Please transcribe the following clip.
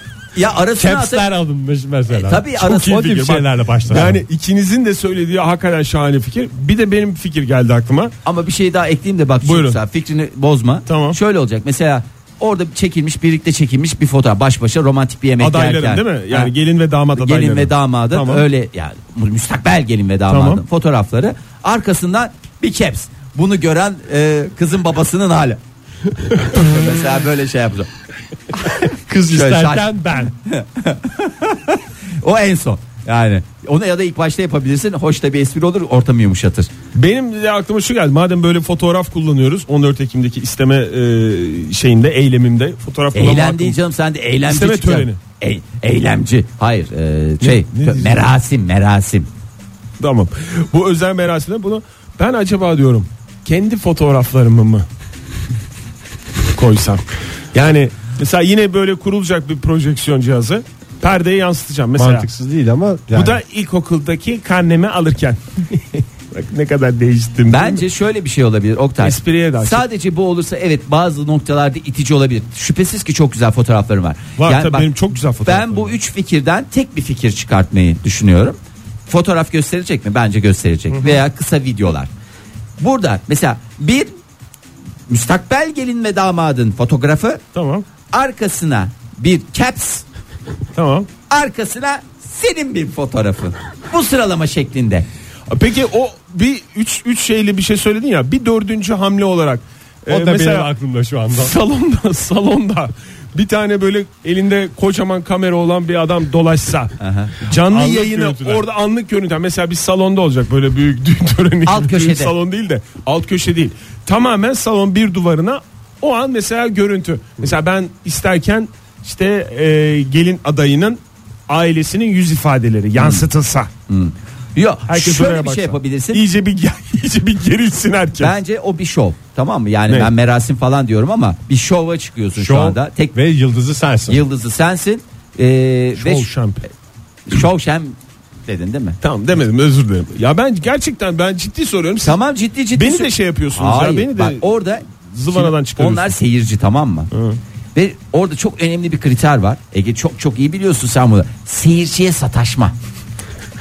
Ya arasına ata- capsler alınmış mesela. E, tabii Çok arası- iyi o fikir. tip şeylerle başlar. Yani ikinizin de söylediği hakikaten şahane fikir. Bir de benim fikir geldi aklıma. Ama bir şey daha ekleyeyim de bak çok Buyurun. güzel. fikrini bozma. Tamam. Şöyle olacak mesela orada çekilmiş birlikte çekilmiş bir fotoğraf baş başa romantik bir yemek Adayların yerken. değil mi? Yani Ha. gelin ve damat adayları. Gelin ve damadı Tamam. öyle yani müstakbel gelin ve damadın Tamam. fotoğrafları arkasından bir caps. Bunu gören e, kızın babasının hali. mesela böyle şey yapacak. Kız Şöyle şaş- isterken ben. O en son. Yani onu ya da ilk başta yapabilirsin. Hoş da bir espri olur ortamı yumuşatır. Benim de aklıma şu geldi. Madem böyle fotoğraf kullanıyoruz 14 Ekim'deki isteme e, şeyimde eylemimde fotoğraf kullanma Eylem hakkım- değil canım sen de eylemci İsteme çıkacaksın. E- eylemci. Hayır e, şey ne diyeceğim? merasim merasim. Tamam. Bu özel merasimde bunu ben acaba diyorum kendi fotoğraflarımı mı koysam? Yani mesela yine böyle kurulacak bir projeksiyon cihazı perdeye yansıtacağım mesela. Mantıksız değil ama yani. Bu da ilkokuldaki karnemi alırken. Bak ne kadar değiştim. Bence şöyle bir şey olabilir Oktay. Espriye daha çok. Sadece bu olursa evet bazı noktalarda itici olabilir. Şüphesiz ki çok güzel fotoğraflarım var. Var Yani tabii bak, benim çok güzel fotoğraflarım. Ben bu üç fikirden tek bir fikir çıkartmayı düşünüyorum. Fotoğraf gösterecek mi? Bence gösterecek. Veya kısa videolar. Burada mesela bir müstakbel gelin ve damadın fotoğrafı Tamam. arkasına bir caps Tamam. arkasına senin bir fotoğrafın. Bu sıralama şeklinde. E Peki o bir üç, üç şeyli bir şey söyledin ya bir dördüncü hamle olarak. o e, da benim aklımda şu anda. salonda salonda bir tane böyle elinde kocaman kamera olan bir adam dolaşsa canlı Anlık yayını görüntüler. orada anlık görüntü mesela bir salonda olacak böyle büyük düğün töreni Alt gibi köşede. büyük salon değil de alt köşe değil tamamen salon bir duvarına o an mesela görüntü mesela ben isterken işte e, gelin adayının ailesinin yüz Hmm. ifadeleri yansıtılsa Yok Herkes oraya şöyle bir baksa. şey yapabilirsin. iyice bir iyice bir gerilsin herkes Bence o bir şov. Tamam mı? Yani Ne? ben merasim falan diyorum ama bir şova çıkıyorsun şu Şov anda. Tek Ve yıldızı sensin. yıldızı sensin. Ee, ve Şov şamp. şov şem dedin değil mi? E, Tamam demedim özür dilerim. Ya ben gerçekten ben ciddi soruyorum. Siz Tamam ciddi ciddi. Beni sor- de şey yapıyorsunuz Hayır, ya. Beni de bak orada zıvanadan Şimdi çıkarıyorsun. Onlar seyirci tamam mı? Ve orada çok önemli bir kriter var. Ege çok çok iyi biliyorsun sen bunu. Seyirciye sataşma.